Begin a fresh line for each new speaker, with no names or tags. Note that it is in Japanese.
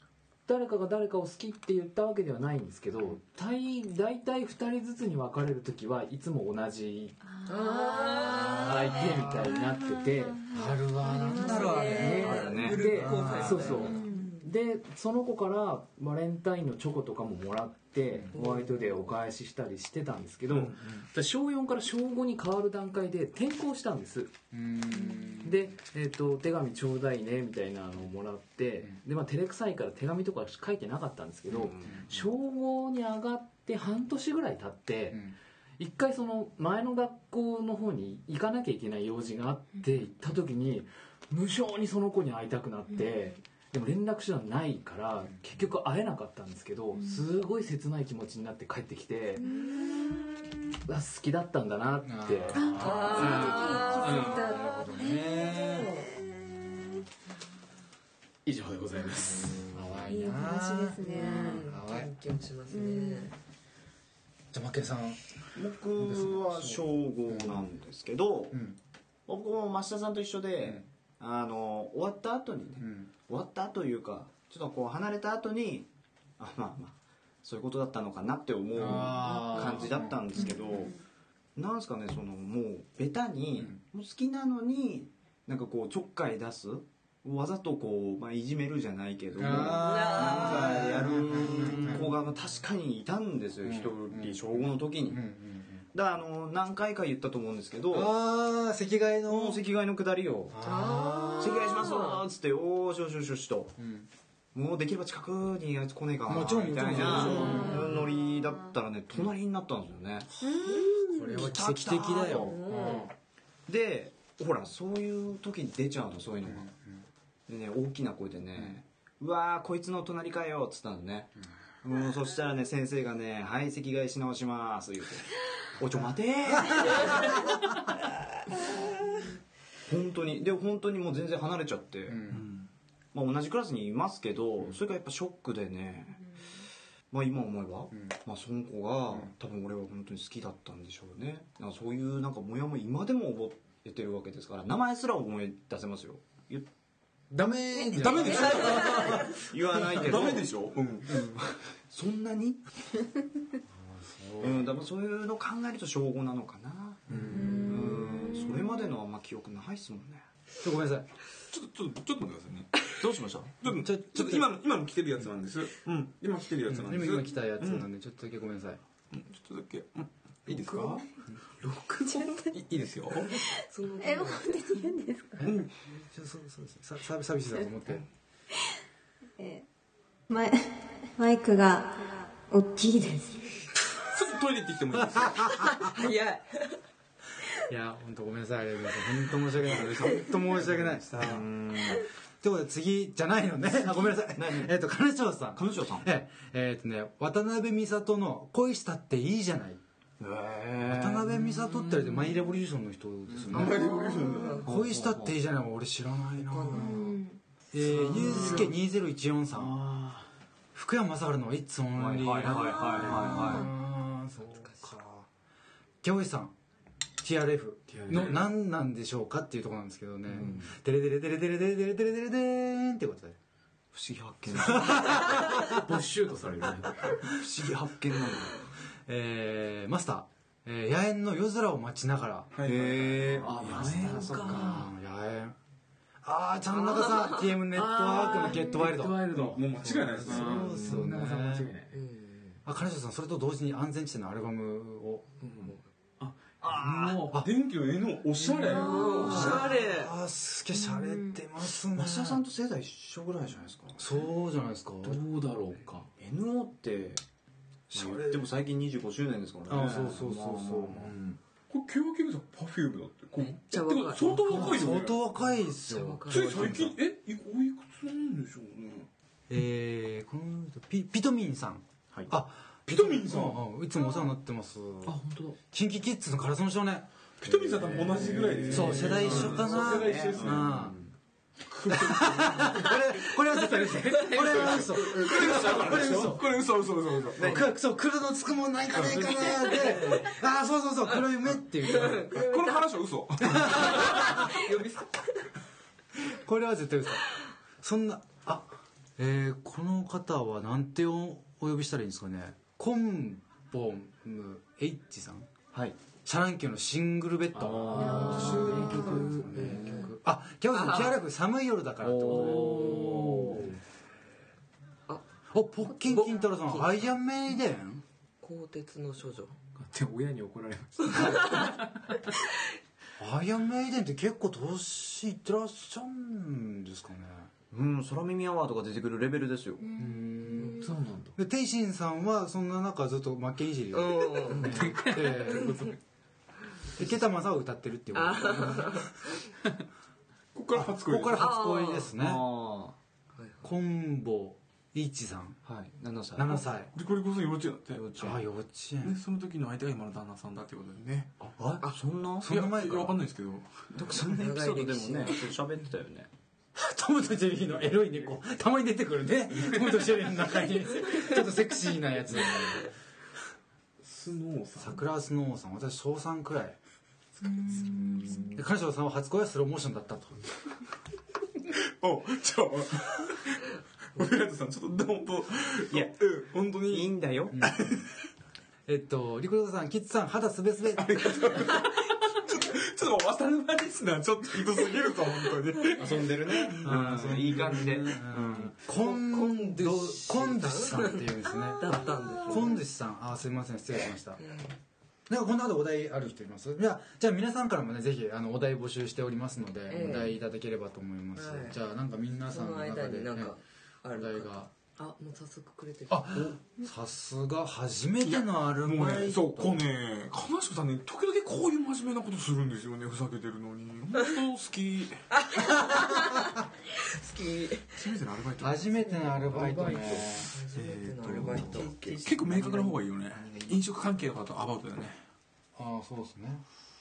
誰かが誰かを好きって言ったわけではないんですけど大大体2人ずつに分かれる時はいつも同じ
あ
相手みたいになってて。
あるわなんだろうあれ
ね
あるね
で
交際みたいな
そうそうでその子からバレンタインのチョコとかももらってホワイトデーお返ししたりしてたんですけど、で小4から小5に変わる段階で転校したんですで、えっと「手紙ちょうだいね」みたいなのをもらってで、まあ、照れくさいから手紙とか書いてなかったんですけど、小5に上がって半年ぐらい経って、一回その前の学校の方に行かなきゃいけない用事があって行った時に無性にその子に会いたくなって、でも連絡手段ないから結局会えなかったんですけど、すごい切ない気持ちになって帰ってきて、うわ好きだったんだなって
あ
ほどね
以上でございます、
ーいいお話ですね
うんキュンキュンしますね
じゃあマッケンさん
僕は小5なんですけど、僕も増田さんと一緒で、あの終わった後にね、終わったというかちょっとこう離れた後にあまあまあそういうことだったのかなって思う感じだったんですけど、なんですかねそのもうベタに、もう好きなのになんかこうちょっかい出すわざとこう、まあ、いじめるじゃないけどもなんかやる子がまあ確かにいたんですよ一人小5の時に。だからあの何回か言ったと思うんですけど
ああ席替え
もう
の
席替えの下りを「
あ
席替えしますわ」っつって「おおしょしょしょし」と、もうできれば近くにあいつ来ねえかな」
もちろん
みたいな
もちろ
ノリだったらね隣になったんですよね、
これは奇跡的だよ
でほらそういう時に出ちゃうのそういうのが、でね大きな声でね「うわーこいつの隣かよ」っつったのね、うんそしたらね先生がね「はい席替えし直します」言 うて「おいちょ待てー」本当にで本当にもう全然離れちゃって、まあ、同じクラスにいますけど、それがやっぱショックでね、まあ今思えば、まあその子が、多分俺は本当に好きだったんでしょうねなんかそういうなんかモヤモヤ今でも覚えてるわけですから名前すら思い出せますよ言
ダメじゃん
ダメでしょ
言わないけ ど
ダメでしょ、
そんなにうんだからそういうの考えると小5なのかなうんそれまでのはあんま記憶ないっすもんね
ちょごめんなさい
ちょっと、ちょっと、ちょっと待ってくださいね。どうしましたちょっと、ちょっと今の、今の来てるやつなんです。うん。今来てるやつなんです。
今今来たやつなんでちょっとだけごめんなさい
うんちょっとだけ。うんいいですか録音いいいですよ。
その
え本当に言うんですか
ちょそうそうそうさ寂寂しいだと思って
マイマイクが大きいです
ちょっとトイレ行ってきてもいいですか
早い
いや本当ごめんなさいありがとうございます本当申し訳ないです本当申し訳ないさ あってことで次じゃないのねあごめんなさいえっと金城さん
彼女さんへ
えええーとね渡辺美里の「恋したっていいじゃない」渡
え
辺美里ってあれでマイレボリューションの人ですよね恋したっていいじゃない俺知らないなえーゆうすけ2014さん福山雅治の「It's
はい
Only
はいはいはい
Love
は
あーそうかギャオイさん TRF の何なんでしょうかっていうところなんですけどね「デレデレデレデレデレデレデレデレデーン」ってことで
い不思議発見不
ボッシュートされるね
思議発見なんだ
えーマスターえー野猿の夜空を待ちながら
へえあマスターそっか
うん野猿ああちゃん中さん TM ネットワークの「ゲットワイルド」
ワイルド
もう間違いないですね。
そうですよね
中さん間違いない
あ金城さんそれと同時に安全地帯のアルバムを
あ電気の絵のおしゃれ。
おしゃれ
ああすげえしゃれてますね
増田さんと世代一緒ぐらいじゃないですか
そうじゃないですか
どうだろうか
NO ってまあ言っても最近25周年ですからね
あそうそうそうそう
これ、ケワケブさん、パフュームだって。こう
めっちゃ若い
てか相当若いよ
相
ね。
当若いですよ
つい最近、え、いおいくつなんでしょうね。
えー、この人ピピトミンさん、
はい
あ
ピトミンさん
うんうんいつもお世話になってます
あ本当だ
キンキキッズのからその少年
ピトミンさん多分同じぐらいですよね。
そう世代一緒かな
世代一緒ですね
うん これこれは絶対嘘これは嘘これ嘘
これ嘘嘘嘘嘘。
くそう黒のつくもんないかねえかなって ああそうそうそう黒夢っていう
この話は嘘。
これは絶対嘘そんなあえー、この方はなんておお呼びしたらいいんですかねコンボム H さん
はい
シャランキューのシングルベッドあギャオさん TRF 寒い夜だからってこ
お
おポッケン金太郎さんアイアンメイデン
鋼鉄の少女
って親に怒られました
アイアンメイデンって結構年いってらっしゃるんですかね
うん空耳アワーとか出てくるレベルですよ
そうなんだ
で天心さんはそんな中ずっと負けいじり
う
を
ん
ええ池田正を歌ってるっていう
ここ
こ
から初
こ
恋
から初恋ですね
あ
コンボイチさん
あはい7歳
7歳
でこれこそ幼稚園だって、ね、
あ幼稚園
その時の相手が今の旦那さんだってことでね
あそんな
そんな前
いや
から
わかんないですけど
そんなエピソードでもね喋ってたよね
トムとジェリーのエロい猫たまに出てくるねトムとジェリーの中にちょっとセクシーなやつ
スノーさん
桜スノーさん私小3くらいで彼女さんは初恋はスローモーションだったと
おち ょウェラトさんちょっと本当
いや
うん本当
い
に
いんだよ
えっとリクルートさんキッズさん肌すべすべ
ちょっと渡るまリスナーちょっとひどすぎるか本当に
遊んでるねうんいい感じで
コンド
コ
コン
ン
ド
ド
ゥ
ゥ
シ
シ
さ
さ
ん
ん
っていうんですね
だったんです
コンドゥシさんあすいません失礼しましたなんかこの後お題ある人いますじゃあじゃあ皆さんからもねぜひあのお題募集しておりますので、
ええ
お題いただければと思います、
はい
じゃあなんか皆さ
そ
んの
の間
中で、
に
ね、
なんかあ
お
る
題
か
が
あもう早速くれてる
あさすが初めてのアル
もう
バ
ね
イ
そ
ト
うこうね金子さんね時々こういう真面目なことするんですよねふざけてるのに本当好き
好き
初めてのアルバイト
初めてのアルバイトね
初めてのアルバイト
結構明確な方がいいよね飲食関係とかだとアバウトだよね
ああそうですね